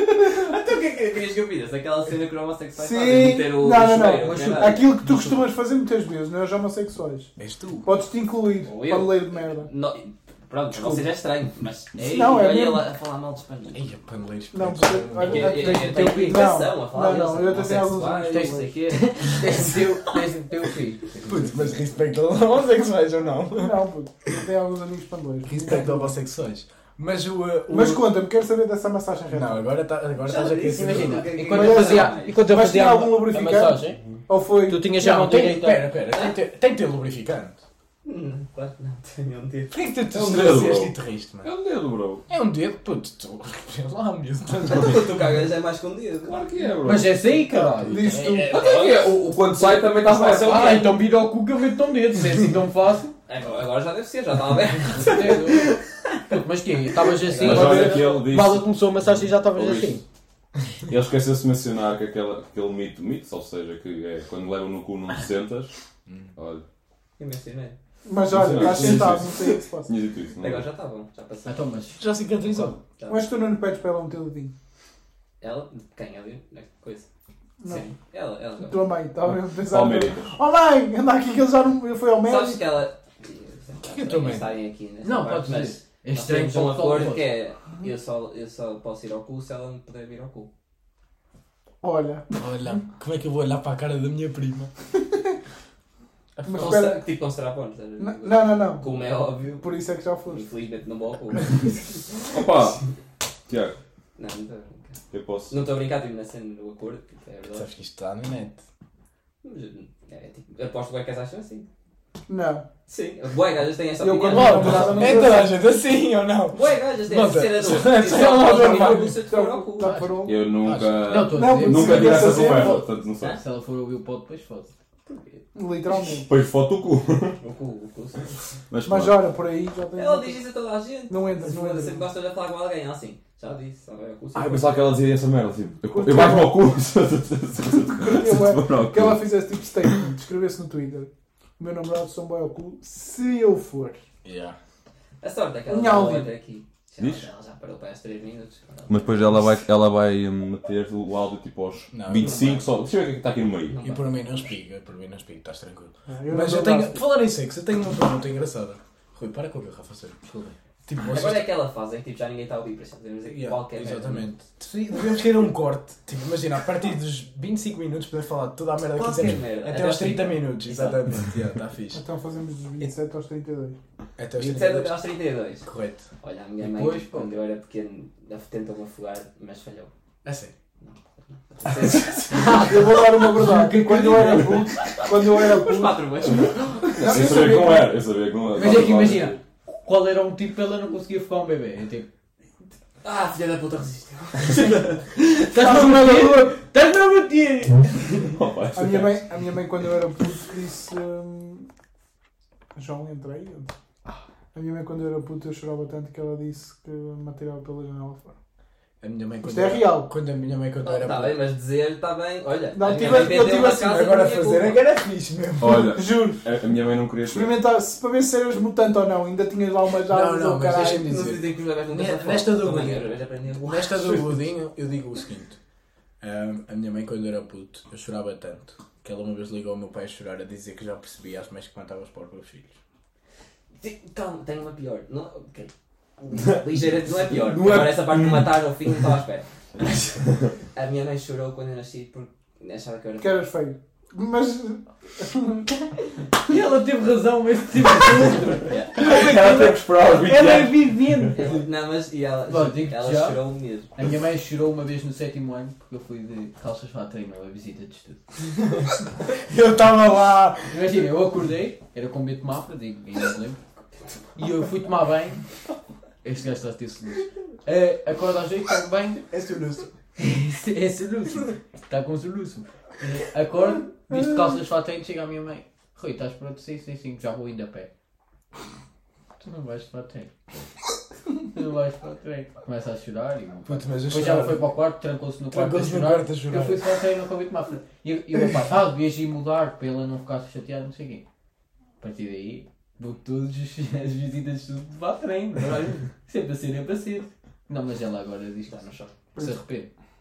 o que é que querias que eu fizesse? Aquela cena que os homossexuais fazem de Sim, meter não, o. é não, chuveiro, não. caralho. Aquilo que tu costumas fazer muitas vezes, não é os homossexuais. És tu. Podes-te incluir, Ou eu. paneleiro de merda. No- Pronto, Desculpa. você já é estranho, mas. Ei, Não, é olha mesmo. ela a falar mal de espanhol. Ei, a paneleiros. Não, puta. porque- Eu, olha- eu, eu, eu tenho educação a falar Não, não, deles, eu até tenho alguns amigos homossexuais, não sei o quê. Tens de ter o filho. Putz, mas respeito aos homossexuais ou não? Não, puto. Eu tenho alguns amigos pandeleiros. Respeito aos homossexuais. Mas o. uh, o- Mas conta-me, quero saber dessa massagem reta. Não, agora, tá, agora estás aqui assim. Imagina, enquanto Mas eu é fazia, assim, enquanto eu mas fazia tinha a, a algum lubrificante? massagem, Ou foi. tu tinhas já a Não, mão tem, direita. pera, pera, tem que ter- tem que ter lubrificante. Hum, claro que não, tenho um dedo. Porquê que tu te É um dedo, estresseste bro. e te riste, É mano? um dedo, bro. É um dedo, puto, tu. Sei lá, meu Deus. Então quando tu cagas é mais com um dedo. Claro que é, bro. Mas é assim, caralho. Diz tu. É- é- O, quando sai também tá está Ah, ah, então vira ao cu que eu meto tão dedo, se é assim tão fácil. É, Agora já deve ser, já estava aberto. Puto, Mas que Estavas assim, Mas olha que ele bala disse. começou a massagem e já estavas Ouviste? assim. Ele esqueceu-se de mencionar que aquele, aquele mito, mito, ou seja, que é quando levam no cu não te sentas. Olha, Eu mencionei. Mas olha, estás Sim, sim, sentado, sim. não sei o que se passa. tinha dito isso, não é? Agora já estavam, já passou. Então, mas. Já cicatrizou. Tá. Mas tu não lhe pedes para ela um meter o dedinho. Ela? Quem? Ali? Na coisa? Sim. Ela, ela. Tua mãe, estava a pensar. Ao Américas. Oh mãe, anda aqui que ele já não foi ao Sabes médico. que ela. que eu também? Estarem aqui nesta Não, parte, podes mas dizer. É nós estranho temos um só o acordo rosto. que é eu só, eu só posso ir ao cu se ela me puder vir ao cu. Olha, Olha, como é que eu vou olhar para a cara da minha prima? mas Consta- espera. Tipo, considerar pontos. estás a ver? N- Não, não, não. Como é óbvio, Por isso é que já foste. infelizmente não vou ao cu. Opa! Tiago, Não, não estou a brincar. eu posso. Não estou a brincar, tipo, na cena do acordo, que é verdade. Sabes que isto está na net. Mas, é, tipo, aposto que é que as acham assim. Não. Sim. Boa, gajas têm essa Eu opinião. quando- namorada não É sei. toda a gente assim ou não? Boa, gajas têm essa Nossa, cena do. essa- Se essa é ela uma pode vir ao normal. cu se eu te for ao cu. Já foram. Eu Não, nunca. estou a Não, dizer. Nunca vi Sim, essa sim, conversa, sim. portanto não sei. assim, Se ela for ouvir o pod, depois foda-se. Literalmente. Põe foto do cu. O cu, o cu. sim. Mas, Mas pronto. olha, por aí já tem. Ela diz isso a toda a gente. Não entra, Se não entra. Sempre gosta de falar com alguém, ela assim. Já disse, só vai ao cu. se Ah, eu eu for. pensava que ela dizia essa merda, tipo, eu, eu baixo-me ao cu. Se eu te- se eu te- se eu te for ao eh, Que ela cu. fizesse tipo statement, escrevesse no Twitter. O meu namorado são boy ao cu, se eu for. A sorte é que ela Não, parou ouvi. até aqui. Já, Diz? ela já parou para as 3 minutos. Mas depois ela vai, ela vai hum, meter o áudio tipo aos Não, 25, não só. Deixa eu ver o que é que está aqui no meio. Não E vai. por mim não espiga, por mim não espiga, estás tranquilo. Mas eu não Ah, eu dou tenho. braço. Falar em sexo, eu tenho uma pergunta engraçada. Rui, para com a garrafa, sério. Tipo, vocês. Agora é aquela fase em que tipo, já ninguém está a ouvir para podemos dizer Yeah, qualquer merda. exatamente. Devemos ter um corte. Tipo, imagina, a partir dos 25 minutos podemos falar de toda a merda que Qualquer quisermos. merda. Até Até aos aos 30 30. minutos, exatamente. Está tá fixe. Então fazemos dos 27 aos 32. Até aos 30 27 até minutos. é aos 32. Correto. Olha, a minha mãe, tipo, Depois, pô. quando eu era pequeno, tentou-me afogar, mas falhou. É sério. Eu vou dar uma verdade. quando eu era puto, quando eu era Os puto, 4 meses. Eu sabia que não era, eu sabia que não era. Mas é que imagina, qual era o motivo para ela não conseguir focar um bebê? É tipo, Ah, filha da puta, resistiu. estás-me a bater! Estás-me a bater! Oh, vai, a minha mãe, a minha mãe quando eu era puto disse. hum, João, entrei. A minha mãe quando eu era puto eu chorava tanto que ela disse que me atirava pela janela fora. A minha mãe quando Isto é era- real. Quando a minha mãe quando era. Está Tá bem, mas dizer está bem. Olha, Não, a minha tive- mãe eu vendeu tive uma assim, é casa Agora por a minha fazer é que culpa. era fixe mesmo. Olha, Juro. a- a minha mãe não queria ter. Experimentar se para ver se eras mutante ou não, ainda tinhas lá umas Não, árvores não, ou mas caralho. deixa-me Não dizer. dizem que os bebés não Nesta- têm nesta do Também, Google. eu já aprendi a voar. Nesta do Godinho, eu digo o seguinte: Ahm, a minha mãe, quando era puto, eu chorava tanto que ela uma vez ligou ao meu pai a chorar a dizer que já percebia as mães que matavam os próprios filhos. Sim, Calma, tenho uma pior. Não, ok. Ligeira não é pior. Não é- Agora essa parte de matar ao fim não estava à espera. Mas a minha mãe chorou quando eu nasci porque achava que eu Que era. eras feio. Mas. E ela teve razão, mas tipo. tudo. Ela teve que esperar os 20 ela é anos. vivente. Eu- Não, mas e ela, Bom, digo-te ela já. chorou mesmo. A minha mãe chorou uma vez no sétimo ano porque eu fui de calças para a treino a visita de estudo. Eu estava lá! Imagina, eu acordei, era com Beto Mafra, digo, ainda me lembro, e eu fui tomar banho. Este gajo está a ter soluço. Eh, acordo às 8, tomo banho. É soluço. É soluço. Está com soluço. Eh, acordo, visto calças para a treino, chega à minha mãe. Rui, estás pronto? Sim, sim, sim, já vou indo a pé. Tu não vais para a treino. Tu não vais para a treino. Começa a chorar e o meu pai- Puto, mas eu depois ela foi chorava. para o quarto, trancou-se no quarto Trancou-se a no chorar. quarto a chorar. Eu fui só sair no convite máfia. E, e o meu pai, ah, devias ir mudar para ela não ficar chateada, não sei o quê. A partir daí, vou todas as visitas tudo para a treino. olha, Sempre a ser, é para ser. Não, mas ela agora diz Ah, que não chora. Se arrepende.